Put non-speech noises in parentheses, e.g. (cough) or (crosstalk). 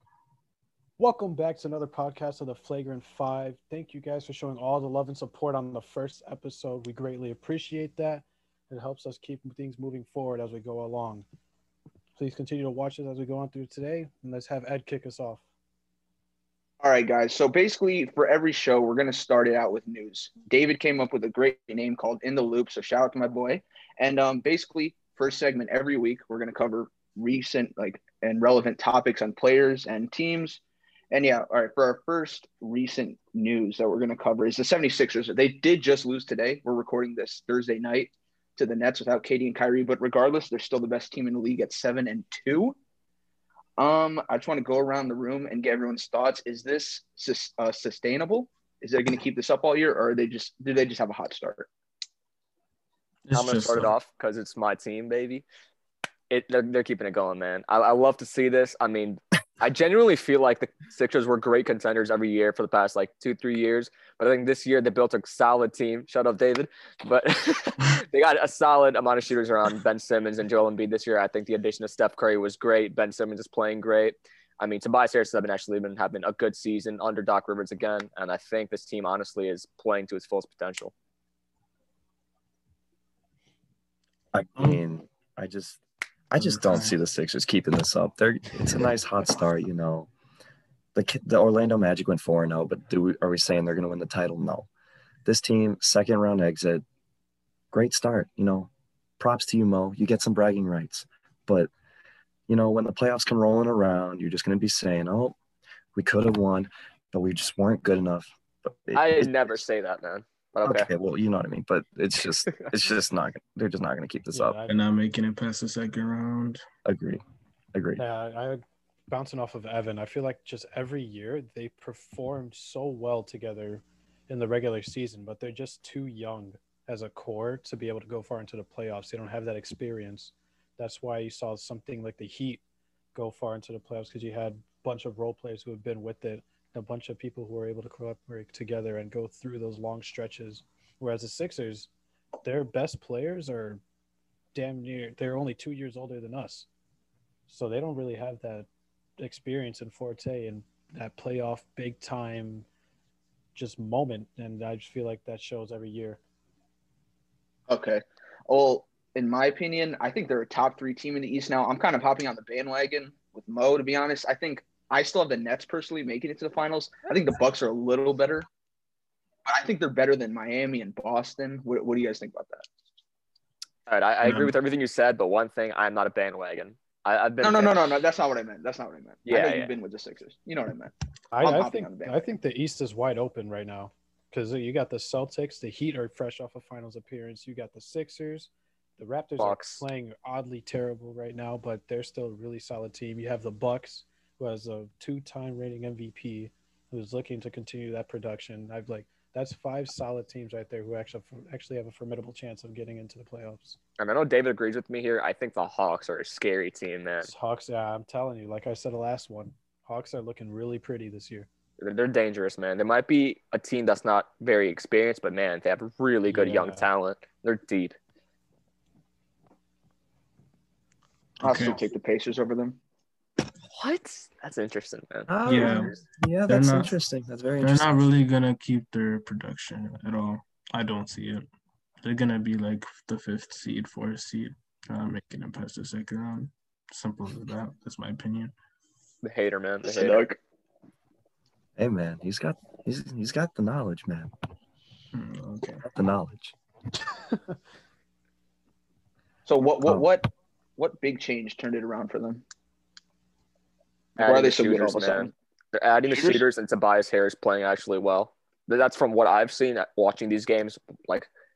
Welcome back to another podcast of the Flagrant Five. Thank you guys for showing all the love and support on the first episode. We greatly appreciate that. It helps us keep things moving forward as we go along. Please continue to watch us as we go on through today, and let's have Ed kick us off. All right, guys. So basically, for every show, we're going to start it out with news. David came up with a great name called In the Loop. So shout out to my boy. And um, basically, first segment every week, we're going to cover recent like and relevant topics on players and teams and yeah, all right, for our first recent news that we're going to cover is the 76ers. They did just lose today. We're recording this Thursday night to the Nets without KD and Kyrie, but regardless, they're still the best team in the league at 7 and 2. Um, I just want to go around the room and get everyone's thoughts. Is this uh, sustainable? Is they going to keep this up all year, or are they just do they just have a hot start? It's I'm going to start it off because it's my team, baby. It they're, they're keeping it going, man. I, I love to see this. I mean, I genuinely feel like the Sixers were great contenders every year for the past like two, three years. But I think this year they built a solid team. Shut up, David. But (laughs) they got a solid amount of shooters around Ben Simmons and Joel Embiid this year. I think the addition of Steph Curry was great. Ben Simmons is playing great. I mean, Tobias Harris has been actually been having a good season under Doc Rivers again, and I think this team honestly is playing to its fullest potential. I mean, I just I just don't see the Sixers keeping this up. They're it's a nice hot start, you know. The the Orlando Magic went four and zero, but do we, are we saying they're going to win the title? No. This team second round exit, great start. You know, props to you, Mo. You get some bragging rights, but you know when the playoffs come rolling around, you're just going to be saying, "Oh, we could have won, but we just weren't good enough." But it, I it, never say that, man. Okay. okay. well, you know what I mean, but it's (laughs) just it's just not they're just not going to keep this yeah, up. They're not making it past the second round. Agree, agree. Yeah, I bouncing off of Evan. I feel like just every year they perform so well together in the regular season, but they're just too young as a core to be able to go far into the playoffs. They don't have that experience. That's why you saw something like the Heat go far into the playoffs because you had a bunch of role players who have been with it a bunch of people who are able to cooperate together and go through those long stretches. Whereas the Sixers, their best players are damn near they're only two years older than us. So they don't really have that experience and forte and that playoff big time just moment. And I just feel like that shows every year. Okay. Well, in my opinion, I think they're a top three team in the East now. I'm kind of hopping on the bandwagon with Mo, to be honest. I think I still have the Nets personally making it to the finals. I think the Bucks are a little better, but I think they're better than Miami and Boston. What, what do you guys think about that? All right, I, I agree um, with everything you said, but one thing, I'm not a bandwagon. I, have been no, no, no, no, no. That's not what I meant. That's not what I meant. Yeah, I know yeah. you've been with the Sixers. You know what I meant. I, I think I think the East is wide open right now because you got the Celtics. The Heat are fresh off a finals appearance. You got the Sixers. The Raptors Bucks. are playing oddly terrible right now, but they're still a really solid team. You have the Bucks who has a two-time reigning MVP, who's looking to continue that production. I've like that's five solid teams right there who actually actually have a formidable chance of getting into the playoffs. And I know David agrees with me here. I think the Hawks are a scary team, man. Hawks, yeah, I'm telling you. Like I said, the last one, Hawks are looking really pretty this year. They're dangerous, man. They might be a team that's not very experienced, but man, they have really good yeah. young talent. They're deep. I'll still take the Pacers over them. What? That's interesting, man. Oh, yeah, yeah, that's not, interesting. That's very. Interesting. They're not really gonna keep their production at all. I don't see it. They're gonna be like the fifth seed, fourth seed, uh, making it past the second round. Simple as that. That's my opinion. The hater, man. The hater. Hey, man, he's got he's he's got the knowledge, man. Mm, okay. Got the knowledge. (laughs) so what what oh. what what big change turned it around for them? Why are they so good all of a sudden? They're adding the shooters and Tobias Harris playing actually well. That's from what I've seen watching these games. Like